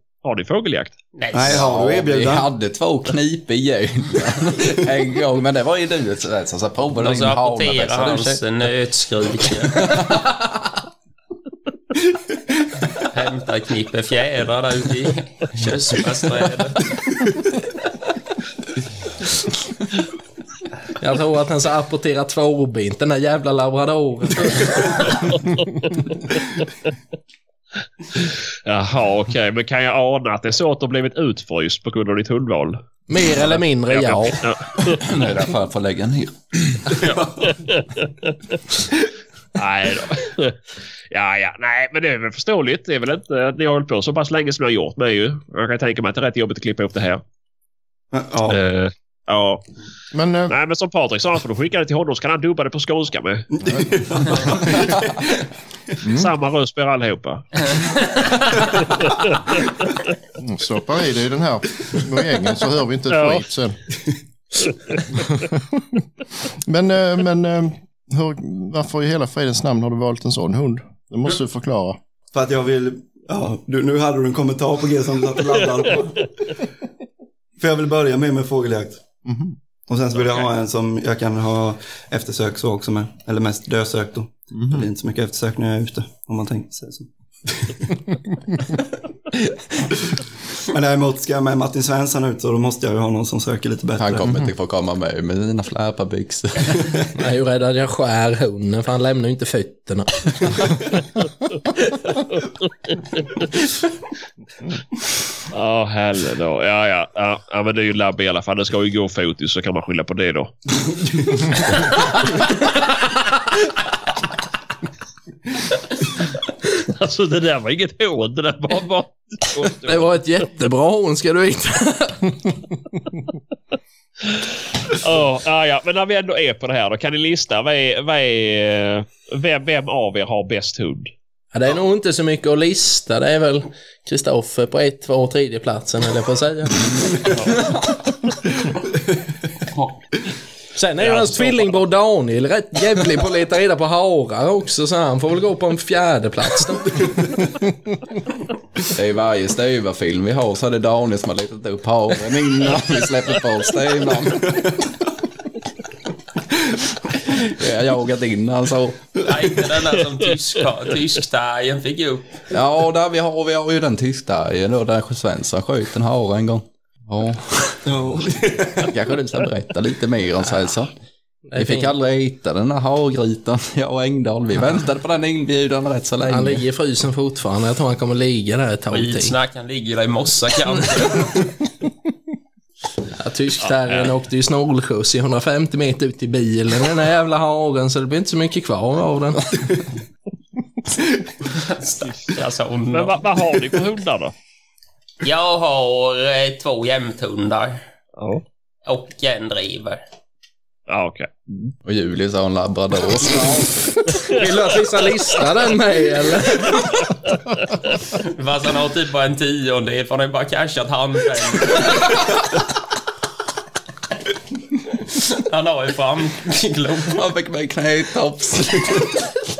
Har ni fågeljakt? Nej, har du vi erbjudande? hade två knip i julen en gång, men det var ju du som sa provade De din ska hane. Alltså, apportera Så du hans köpte- nötskrik. Hämta ett knippe fjädrar där ute i körsbärsträdet. Jag tror att han ska apportera tvåbent, den där jävla labradoren. Jaha, okej. Men kan jag ana att det är så att de blivit utfryst på grund av ditt hundval? Mer eller mindre, ja. Ja. Det är därför jag får lägga ner. Nej då. Ja, ja, nej, men det är väl förståeligt. Det är väl inte, ni har hållit på så pass länge som ni har gjort med ju. Jag kan tänka mig att det är rätt jobbigt att klippa ihop det här. Ja. Eh, ja. Men eh, Nej, men som Patrik sa, får du skicka det till honom så kan han dubba det på skånska med. Samma röst på er allihopa. stoppa i dig den här mojängen så hör vi inte ett Ja. skit sen. men eh, men eh, hur, varför i hela fridens namn har du valt en sån hund? Det måste du förklara. För att jag vill... Ja, du, nu hade du en kommentar på G som du satt och laddade på. För jag vill börja med med fågeljakt. Mhm. Och sen så vill jag ha en som jag kan ha eftersök så också med. Eller mest dösök då. Mhm. Det blir inte så mycket eftersök när jag är ute. Om man tänker sig så. Men däremot ska jag med Martin Svensson ut så då måste jag ju ha någon som söker lite bättre. Han kommer inte få komma med med sina flärpabyxor. Jag är ju rädd att jag skär hunden, för han lämnar ju inte fötterna. Ja, helle då. Ja, ja, ja. Ja, men det är ju labb i alla fall. Det ska ju gå fotis så kan man skylla på det då. alltså det där var inget hån. Det där var bara... Det var ett jättebra horn, ska du veta. Ja, ja, ja, men när vi ändå är på det här då. Kan ni lista vad är, vad är, eh, vem, vem av er har bäst hund? Ja, det är nog inte så mycket att lista. Det är väl Kristoffer på ett, två och tredje platsen, eller på att säga. Sen är ju hans tvillingbror Daniel rätt jävlig på att leta reda på harar också, så han får väl gå på en fjärde plats då. Det är ju varje styvarfilm vi har så är det Daniel som har letat upp haren innan vi släpper på styvaren. Jag har jagat in han så. Nej, inte den där som tyska- tysktajen fick upp. Ja, där vi har, vi har ju den tyskdagen då där Svensson sköt en hare en gång. Ja, Ja. kanske du ska berätta lite mer om Svensson. Vi fick fint. aldrig hitta den här hargrytan, jag och Engdahl. Vi väntade på den inbjudan rätt så Han länge. ligger i frysen fortfarande. Jag tror han kommer ligga där ett tag till. Skitsnack, han ligger där i mossa kanske. Ja, Tyskterriern åkte ju snålskjuts i 150 meter ut i bilen, den där jävla haren, så det blir inte så mycket kvar av den. Stackars Men honom. vad, vad har ni för hundar då? Jag har eh, två jämthundar Ja. och en driver. Ja, okej. Och Julius har en labrador. Vill du att vi ska lista den med eller? Fast han har typ bara en tiondel för han har ju bara cashat handpengen. Han har ju framglopp. Han fick med knätops.